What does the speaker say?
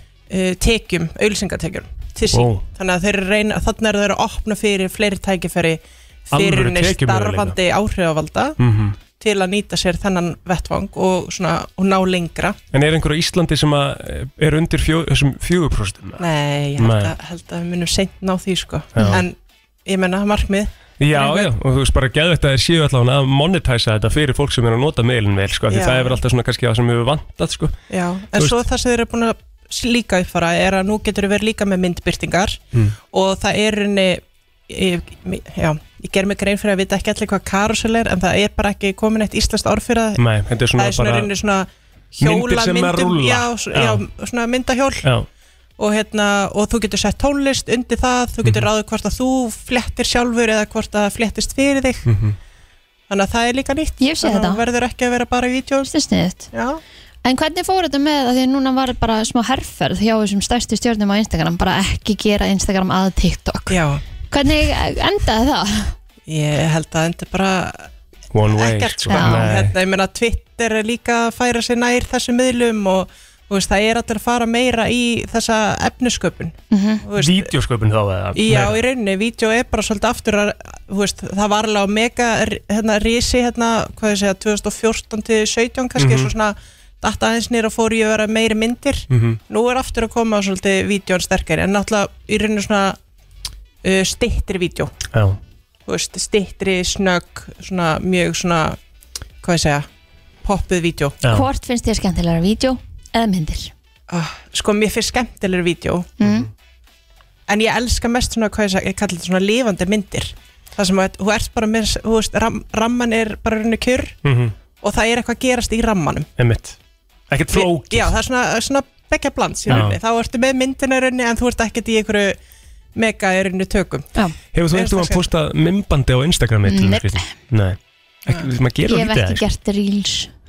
uh, tekjum, auðlýsingatekjum til sín, Vó. þannig að þeir eru reyna þannig eru þeir að opna fyrir fleiri tækifæri Alvöru fyrir neist tekjumöguleika. starfandi áhrifavalda Mhm. til að nýta sér þennan vettvang og, svona, og ná lengra En er einhver á Íslandi sem að eh, er undir fjó, þessum 4%? Nei, ég held, Nei. Að, held að við munum seint ná því sko. Já. en ég menna markmið Já, Nei, já, og þú veist bara geðvægt að þeir séu allavega að monetæsa þetta fyrir fólk sem er að nota meilin vel, sko, af því Já. það er vel alltaf svona kannski það sem við vantat, sko. Já, Þú en veist- svo það sem þeir eru búin að líka uppfara er að nú getur við verið líka með myndbyrtingar Hmm. og það er henni ég, já, ég ger mig grein fyrir að vita ekki allir hvað karusel er en það er bara ekki komin eitt íslenskt orð fyrir það Nei, þetta er það svona er svona bara... reynir svona Myndir sem að hjólamyndum rúlla. já, s- já, svona myndahjól Já, og, hérna, og þú getur sett tónlist undir það þú getur ráðið hvort að þú flettir sjálfur eða hvort að það flettist fyrir þig þannig að það er líka nýtt Ég sé Þannig að þetta. þú verður ekki að vera bara í vídeo Þetta er sniðut. já, En hvernig fór þetta með að því að núna var bara smá herferð hjá þessum stærstu stjórnum á Instagram, bara ekki gera Instagram að TikTok. já, Hvernig endaði það? ég held að þetta er bara one way, ekkert sko. sko, Nei. hérna, ég meina Twitter er líka að færa sig nær þessum miðlum og þú veist, það er allir að fara meira í þessa efnisköpun Mhm. Þú veist, Vídeósköpun þá eða... Já, meira. í rauninni, vídeo er bara svolítið aftur að, þú veist, það var alveg á mega hérna risi hérna, hvað ég segja 2014 til 17 kannski svo svona datt aðeins nýra fór ég að vera meiri myndir, nú er aftur að koma svolítið vídjón sterkari, en náttúrulega í rauninni svona uh, stittri vídjó Já. þú veist, stittri, snögg svona mjög svona hvað ég segja, poppuð vídeo Já. Hvort finnst þér skemmtilega vídeo eða myndir? ah, sko, mér finnst skemmtilegur vídeo Mm. en ég elska mest svona, hvað ég segja, ég kallar þetta svona lifandi myndir það sem að, þú ert bara með þú veist, ram, ramman er bara rauninu kjur Mhm. og það er eitthvað að gerast í rammanum Einmitt. Ekkert flókið. já, það er svona, svona begja blans í Já. rauninni, þá ertu með myndina í rauninni en þú ert ekkert í einhverju mega í rauninni tökum Já, Hefur þú Mér einhvern finnst veginn það postað mymbandi á Instagrami til Nei. þess að Nei. Ekki, maður ég gerur hef lítið ekki það, gert reels.